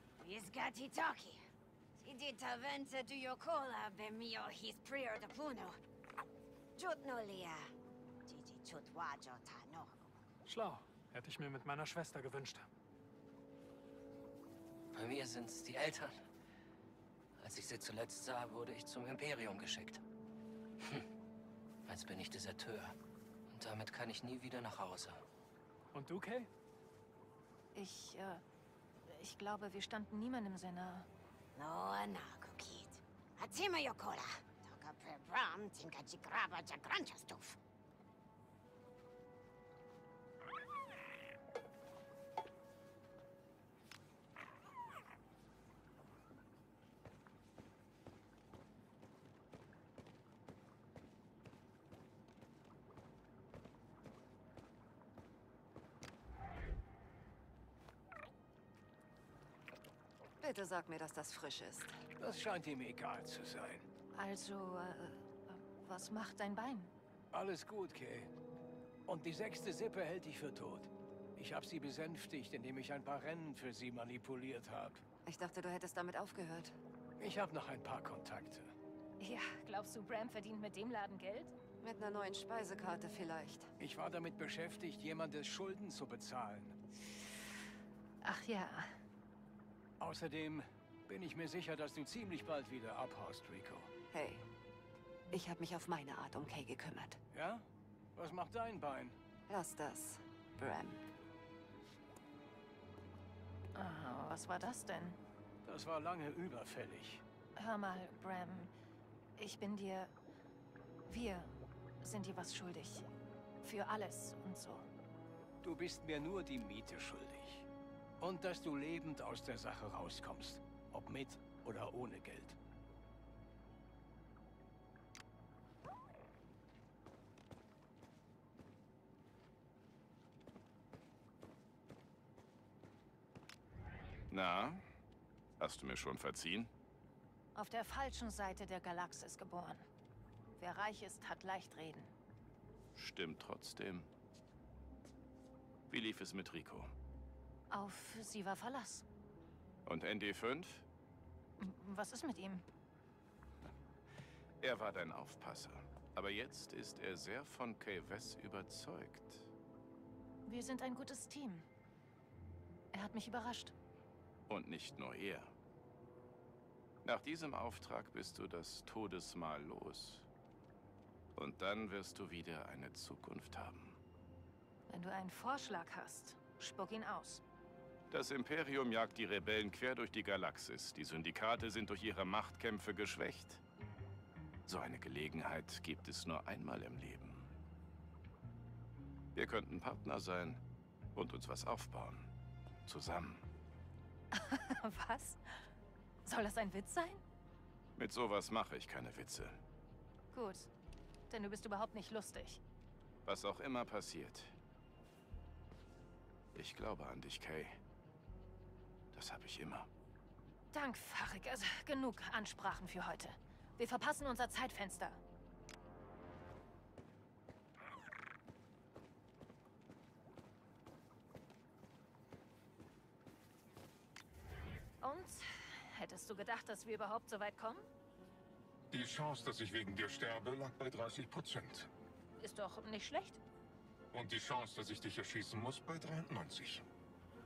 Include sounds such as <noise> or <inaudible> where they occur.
Visgati Toki. Sidita vente du yokola be mio his prior de puno. Jutnolia. Gigi chutwajo tano. Schlau. Hätte ich mir mit meiner Schwester gewünscht. Bei mir sind es die Eltern. Als ich sie zuletzt sah, wurde ich zum Imperium geschickt. Hm. Jetzt bin ich Deserteur. Und damit kann ich nie wieder nach Hause. Und du, Kay? Ich, äh, ich glaube, wir standen niemandem sehr nahe. No, na, kukit. Hatsima yokola. Toka per bram, tinka jigraba jagranchastuf. Bitte sag mir, dass das frisch ist. Das scheint ihm egal zu sein. Also, äh, was macht dein Bein? Alles gut, Kay. Und die sechste Sippe hält dich für tot. Ich habe sie besänftigt, indem ich ein paar Rennen für sie manipuliert habe. Ich dachte, du hättest damit aufgehört. Ich habe noch ein paar Kontakte. Ja, glaubst du, Bram verdient mit dem Laden Geld? Mit einer neuen Speisekarte vielleicht. Ich war damit beschäftigt, jemandes Schulden zu bezahlen. Ach ja. Außerdem bin ich mir sicher, dass du ziemlich bald wieder abhaust, Rico. Hey, ich habe mich auf meine Art um Kay gekümmert. Ja? Was macht dein Bein? Lass das, Bram. Ah, was war das denn? Das war lange überfällig. Hör mal, Bram. Ich bin dir... Wir sind dir was schuldig. Für alles und so. Du bist mir nur die Miete schuldig. Und dass du lebend aus der Sache rauskommst. Ob mit oder ohne Geld. Na, hast du mir schon verziehen? Auf der falschen Seite der Galaxis geboren. Wer reich ist, hat leicht reden. Stimmt trotzdem. Wie lief es mit Rico? Auf sie war Verlass. Und ND5? M- Was ist mit ihm? Er war dein Aufpasser. Aber jetzt ist er sehr von West überzeugt. Wir sind ein gutes Team. Er hat mich überrascht. Und nicht nur er. Nach diesem Auftrag bist du das Todesmal los. Und dann wirst du wieder eine Zukunft haben. Wenn du einen Vorschlag hast, spuck ihn aus. Das Imperium jagt die Rebellen quer durch die Galaxis. Die Syndikate sind durch ihre Machtkämpfe geschwächt. So eine Gelegenheit gibt es nur einmal im Leben. Wir könnten Partner sein und uns was aufbauen. Zusammen. <laughs> Was? Soll das ein Witz sein? Mit sowas mache ich keine Witze. Gut. Denn du bist überhaupt nicht lustig. Was auch immer passiert. Ich glaube an dich, Kay. Das habe ich immer. Dank, Farik. Also, genug Ansprachen für heute. Wir verpassen unser Zeitfenster. Und? Hättest du gedacht, dass wir überhaupt so weit kommen? Die Chance, dass ich wegen dir sterbe, lag bei 30 Prozent. Ist doch nicht schlecht. Und die Chance, dass ich dich erschießen muss, bei 93.